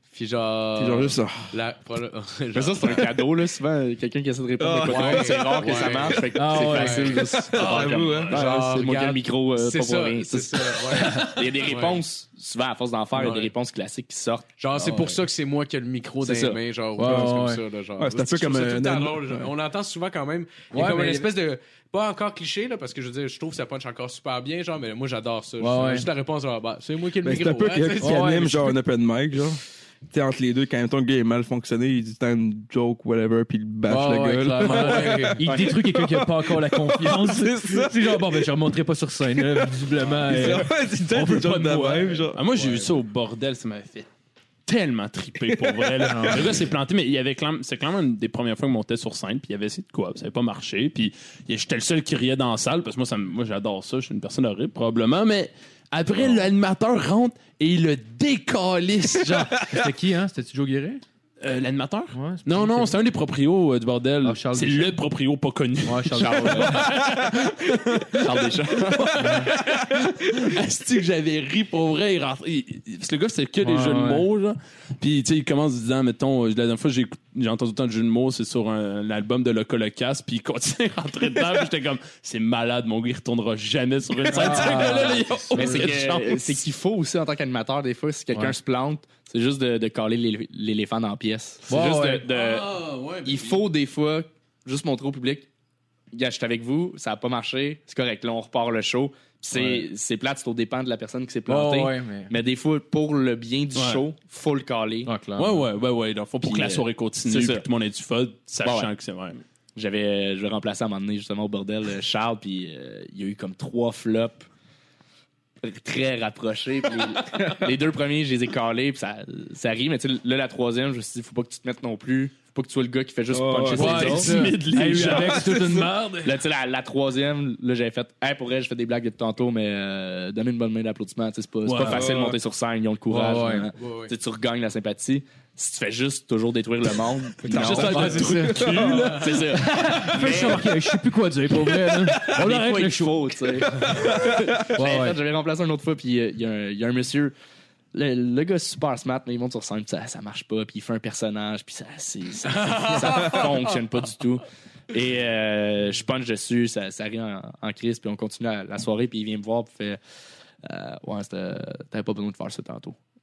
Puis genre. Puis genre juste ça. La... Mais ça, c'est un cadeau, là. Souvent, euh, quelqu'un qui essaie de répondre à quoi de Ouais. drôle, c'est rare que Ouais. ça marche. Fait que Ah, c'est ouais. facile. juste- Ah, j'avoue, hein. Ouais, Genre, c'est moi qui ai le regarde, micro, euh, C'est pas pour ça, rien. c'est ça. ouais. Il y a des réponses, souvent, à force d'en faire, il y a des Ouais. réponses classiques qui sortent. Genre, c'est pour ça que c'est moi qui ai le micro dans C'est les ça. mains, genre, ou Ouais, quelque chose ouais. comme ça, là, genre. Ouais, c'est un peu Je trouve comme ça tout le un- temps un- drôle, genre. On entend souvent quand même. Il y a Ouais, comme mais une il y espèce de. Pas encore cliché, là, parce que je veux dire, je trouve que ça punch encore super bien, genre, mais moi, j'adore ça. Ouais, ouais. Juste la réponse, genre, bah, c'est moi qui ai le Ben, c'est micro. un peu hein, quelqu'un tu sais. qui Ouais, anime mais genre un open mic, genre. Tu sais, entre les deux, quand même ton gars est mal fonctionné, il dit tant une joke, whatever, puis il Ouais, bâche le ouais, gars. là. clairement. Il détruit quelqu'un qui a pas encore la confiance. C'est ça. C'est genre, bon, ben, je remonterai pas sur scène, là, visiblement. C'est euh, vrai, c'est on peut veut pas de moi. genre. Ah, moi, j'ai vu ça au bordel, ça m'avait fait tellement triper pour vrai. là. le gars s'est planté, mais il y avait clairement- c'est clairement une des premières fois qu'il montait sur scène, puis il avait essayé de quoi, puis ça n'avait pas marché, puis il- j'étais le seul qui riait dans la salle, parce que moi, ça me- moi j'adore ça, je suis une personne horrible probablement, mais après, l'animateur rentre et il le décalisse, genre. C'était qui, hein? C'était-tu Joe Guéret? Euh, l'animateur? Ouais, c'est- Non, non, c'est un des proprios euh, du bordel. Ah, Charles c'est Deschamps. le proprio pas connu. Ouais, Charles Charles. Charles Deschamps. Asti que j'avais ri pour vrai. Il rentre- il- il- parce que le gars, c'est que des Ouais, jeux de ouais. mots. Genre. Puis, tu sais, il commence en disant, mettons, euh, la dernière fois, j'ai écout- j'ai entendu tant de jeux de mots, c'est sur un, l'album de Locolocast. Puis, il continue à rentrer dedans. puis j'étais comme, c'est malade, mon gars, il retournera jamais sur une scène. Ce gars-là, là, il a Mais c'est aucune que- chance. Euh, c'est qu'il faut aussi, en tant qu'animateur, des fois, si quelqu'un Ouais. se plante, c'est juste de, de caler l'élé- l'éléphant dans la pièce. C'est Ouais, juste de- ouais. de. Ah. il faut, des fois, juste montrer au public gars, je suis avec vous, ça a pas marché, c'est correct, là, on repart le show. Puis C'est c'est plate, c'est au dépend de la personne qui s'est plantée. Ouais, ouais, mais. Mais des fois, pour le bien du Ouais. show, faut le caler. Ah, clairement. Ouais, ouais, ouais, ouais. dans le fond, pour Puis, que la euh, soirée continue, c'est puis ça. que tout le monde ait du fun, sachant que c'est vrai. J'avais, euh, je vais remplacer à un moment donné, justement, au bordel, euh, Charles, puis euh, il y a eu comme trois flops très rapprochés. puis les, les deux premiers, je les ai calés, puis ça, ça rit, mais tu sais, là, la troisième, je me suis dit, faut pas que tu te mettes non plus. Faut pas que tu sois le gars qui fait juste Ouais, puncher ouais, ses c'est autres. ça. Timide, les Hey, gens. avec, c'est toute une merde. Là, tu sais, la, la troisième, là, j'avais fait, hey, pour vrai, je fais des blagues depuis tantôt, mais euh, donnez une bonne main d'applaudissement. Tu sais, C'est pas, c'est Ouais, pas ouais, facile de ouais. monter sur scène, ils ont le courage. Ouais, ouais. hein. Ouais, ouais. Tu sais, Tu regagnes la sympathie. Si tu fais juste toujours détruire le monde, non. Juste un Ouais, gars c'est truc ça. de cul, là. c'est ça. Fait que ça, ok, Je sais plus quoi dire, pour vrai. là. On Des arrête fois, le il show. faut, tu sais. Ouais, En ouais. fait, j'avais remplacé une autre fois, puis euh, il y a un- il y, a un monsieur. Le, le gars super smart, mais il monte sur scène, puis ça, ça marche pas, puis il fait un personnage, puis ça, c'est- ça, ça fonctionne pas du tout. Et euh, je punch dessus, ça, ça rit en, en crise, puis on continue la, la soirée, puis il vient me voir, puis fait euh, Ouais, c'était- t'avais pas besoin de faire ça tantôt.